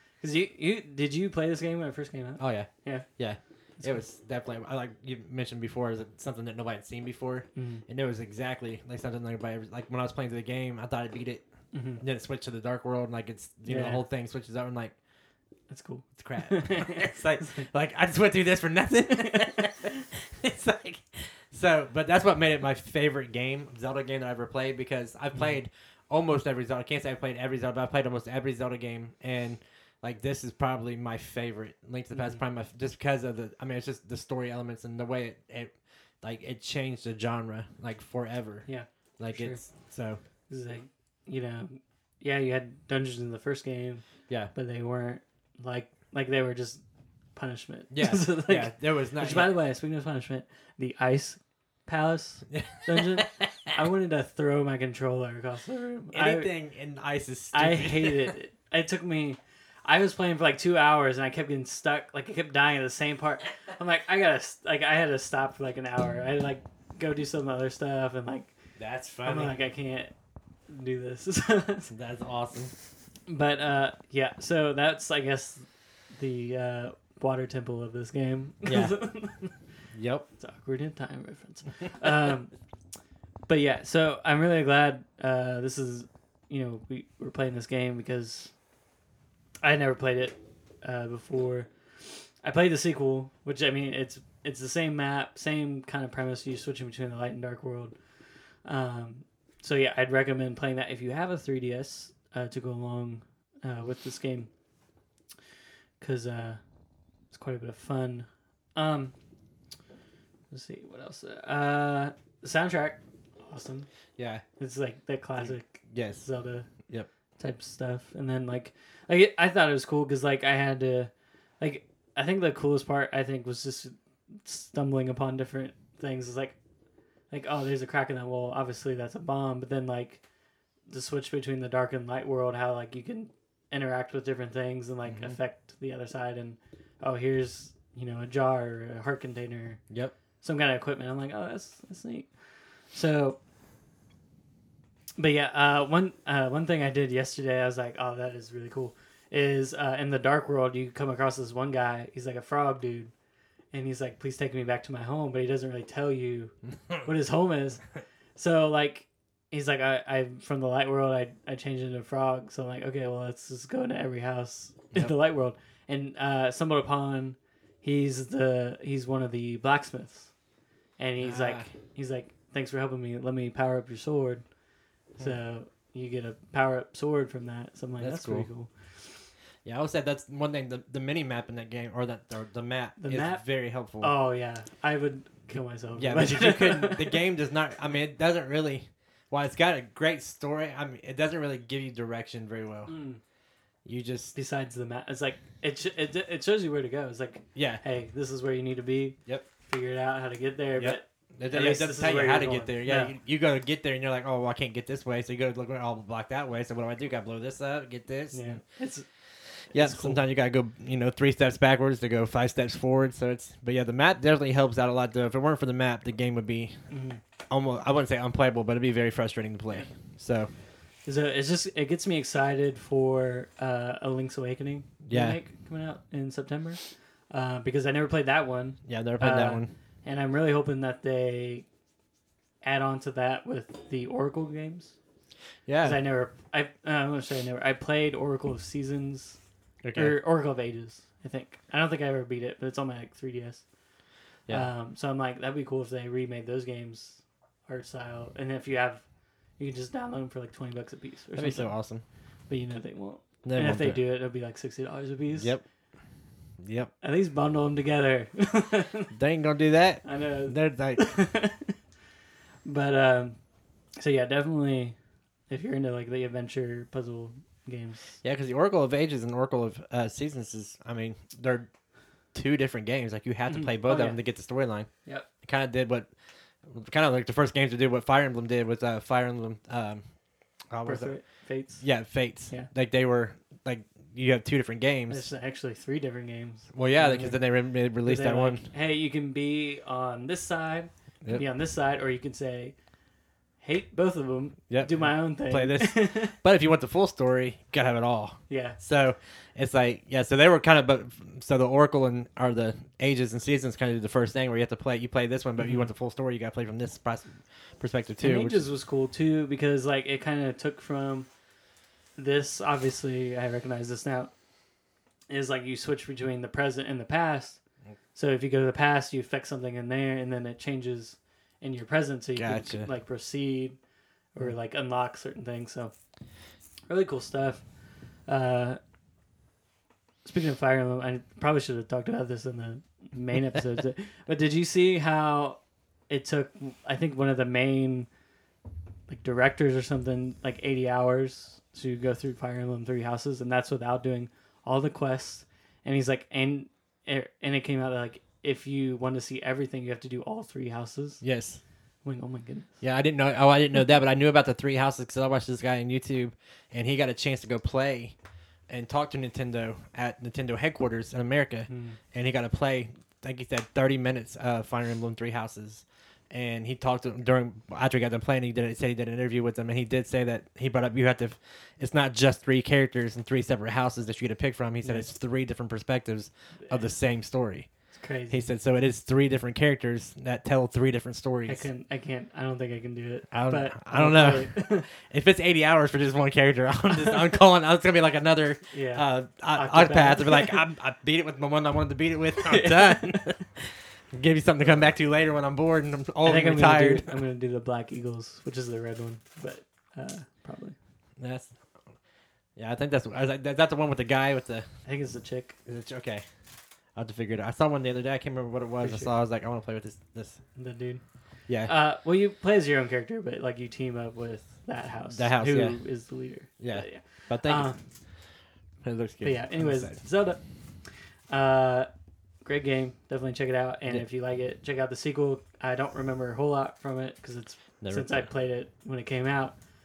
you, you did you play this game when it first came out? Oh yeah, Yeah. yeah. It was definitely I like you mentioned before. Is it something that nobody had seen before? Mhm. And it was exactly like something that everybody ever- like when I was playing through the game. I thought I beat it, Mhm. and then it switched to the dark world, and like it's you know Yeah. the whole thing switches over, and like That's cool. it's crap. it's like like I just went through this for nothing. it's like so, but that's what made it my favorite game, Zelda game that I ever played because Mm-hmm. I've played almost every Zelda. I can't say I played every Zelda, but I played almost every Zelda game, and like this is probably my favorite. Link to the Past, Mm-hmm. is probably my just because of the. I mean, it's just the story elements and the way it, it like it changed the genre like forever. Yeah, like sure. it's so 'Cause, like you know, yeah, you had dungeons in the first game, yeah. but they weren't like like they were just punishment. Yeah, So, like, yeah, there was not. Which, by the way, speaking of punishment, the ice palace dungeon. I wanted to throw my controller across the room. I, anything in ice is. Stupid. I hated it. It took me. I was playing for like two hours and I kept getting stuck. Like I kept dying at the same part. I'm like, I gotta st- like I had to stop for like an hour. I had to like go do some other stuff and like That's I'm funny. like I can't do this. That's awesome. but uh yeah, so that's I guess the uh, water temple of this game. Yeah. Yep. It's awkward in time reference. Um, but yeah, so I'm really glad uh, this is, you know, we we're playing this game because I had never played it uh, before. I played the sequel, which I mean, it's it's the same map, same kind of premise. You're switching between the light and dark world. Um, so yeah, I'd recommend playing that if you have a 3DS uh, to go along uh, with this game because uh, it's quite a bit of fun. Um, Let's see what else. Uh, the soundtrack awesome. Yeah. It's like that classic Yes. Zelda Yep. type stuff. And then like like I thought it was cool because like I had to like I think the coolest part I think was just stumbling upon different things. It's like like oh there's a crack in that wall. Obviously that's a bomb. But then like the switch between the dark and light world, how like you can interact with different things and like Mhm. affect the other side. And oh here's you know a jar, or a heart container, Yep. some kind of equipment. I'm like, oh, that's that's neat. So, but yeah, uh, one uh, one thing I did yesterday, I was like, oh, that is really cool. Is uh, in the dark world, you come across this one guy. He's like a frog dude, and he's like, please take me back to my home. But he doesn't really tell you what his home is. So like. He's like I, I from the light world I, I changed into a frog so I'm like okay well let's just go into every house in Yep. the light world and uh, stumbled upon he's the he's one of the blacksmiths and he's like Ah. he's like thanks for helping me let me power up your sword so you get a power up sword from that so i'm like that's, That's pretty cool Yeah, I would say that's one thing. The, the mini map in that game, or that or the map, The is map? very helpful. oh yeah i would kill myself yeah, but because you could. The game does not. I mean, it doesn't really. While it's got a great story, I mean, it doesn't really give you direction very well. Mm. You just besides the map it's like it, sh- it it shows you where to go it's like yeah. hey this is where you need to be Yep. figure it out how to get there Yep. It, it least this is doesn't tell where you how you're to going. get there. Yeah, Yeah. You, you go to get there, and you're like, oh, well, I can't get this way, so you go to look all block that way. So what do I do? Got to blow this up, get this. but yeah it's Yeah, It's cool. sometimes you gotta go, you know, three steps backwards to go five steps forward. So it's, but yeah, the map definitely helps out a lot. Though, if it weren't for the map, the game would be Mhm. almost, I wouldn't say unplayable, but it'd be very frustrating to play. So So it's just it gets me excited for uh, a Link's Awakening Yeah. remake coming out in September uh, because I never played that one yeah, never played that Uh, one. and I'm really hoping that they add on to that with the Oracle games because Yeah, I never I uh, I'm gonna say I never I played Oracle of Seasons okay. or Oracle of Ages I think I don't think I ever beat it but it's on my like 3ds Yeah. um, so I'm like that'd be cool if they remade those games art style and if you have you can just download them for like 20 bucks a piece or that'd be so something awesome. but you know they won't They and if won't they do do it, it'll be like sixty dollars a it. piece. yep, yep, At least bundle them together. they ain't gonna do that. I know. They're like, but um, so yeah, definitely. If you're into like the adventure puzzle games, yeah, because the Oracle of Ages and Oracle of uh, Seasons is, I mean, they're two different games. Like you have to Mhm. play both Oh, of them yeah. to get the storyline. Yep. It kind of did what, kind of like the first games to do what Fire Emblem did with uh, Fire Emblem. Um, uh, what was Birth it? Rate Fates. Yeah, Fates. Yeah. Like they were like you have two different There's games. actually three different games. Well, yeah, Yeah. because then they re- they released They're that one. like, Hey, you can be on this side, you can Yep. be on this side, or you can say, hate both of them, Yep. do my own thing. Play this. But if you want the full story, you gotta have it all. yeah. So it's like yeah. So they were kind of but so the Oracle and or the Ages and Seasons kind of did the first thing where you have to play. You play this one, but if you want the full story, you gotta play from this pros- perspective too. Mm-hmm. And which- Ages was cool too because like it kind of took from this. Obviously, I recognize this now. Is like you switch between the present and the past. Mm. So if you go to the past, you fix something in there, and then it changes in your present, so you Gotcha. Mm. can like proceed or like unlock certain things. So really cool stuff. Uh, speaking of Fire Emblem, I probably should have talked about this in the main episodes, but did you see how it took? I think one of the main like directors or something like 80 hours to go through Fire Emblem Three Houses, and that's without doing all the quests. And he's like, and er, and it came out that like if you want to see everything, you have to do all three houses. yes. I'm like, oh my goodness, Yeah, I didn't know. Oh, I didn't know that, but I knew about the three houses because I watched this guy on YouTube, and he got a chance to go play and talk to Nintendo at Nintendo headquarters in America, Hmm. and he got to play. I think he said thirty minutes of Fire Emblem Three Houses, and he talked to during after he got done playing. He did said he did an interview with them, and he did say that he brought up you have to. It's not just three characters and three separate houses that you get to pick from. He said Yeah. it's three different perspectives of the same story. it's crazy. He said so it is three different characters that tell three different stories. I can I can't. I don't think I can do it. I don't- but I don't I'll know. play it. If it's 80 hours for just one character, I'm just I'm calling. It's gonna be like another yeah. uh, o- Octopath. Octopath. I'll be like, I'm, I beat it with the one I wanted to beat it with. I'm done. Give you something to come back to later when I'm bored and I'm I old think and I'm gonna, do, retired. I'm gonna do the Black Eagles, which is the red one, but uh, probably That's yeah. I think that's I was like, that's the one with the guy with the. I think it's the chick. is it- okay, I will have to figure it out. I saw one the other day. I can't remember what it was. For I sure. saw. I was like, I want to play with this. This The dude. Yeah. Uh, well, you play as your own character, but like you team up with that house. That house, who yeah. is the leader? Yeah. But yeah. but thank Uh, you. It looks good. but yeah. I'm Anyways, excited. Zelda. Uh, great game. Definitely check it out. And Yeah. if you like it, check out the sequel. I don't remember a whole lot from it because it's Never since I played. played it when it came out.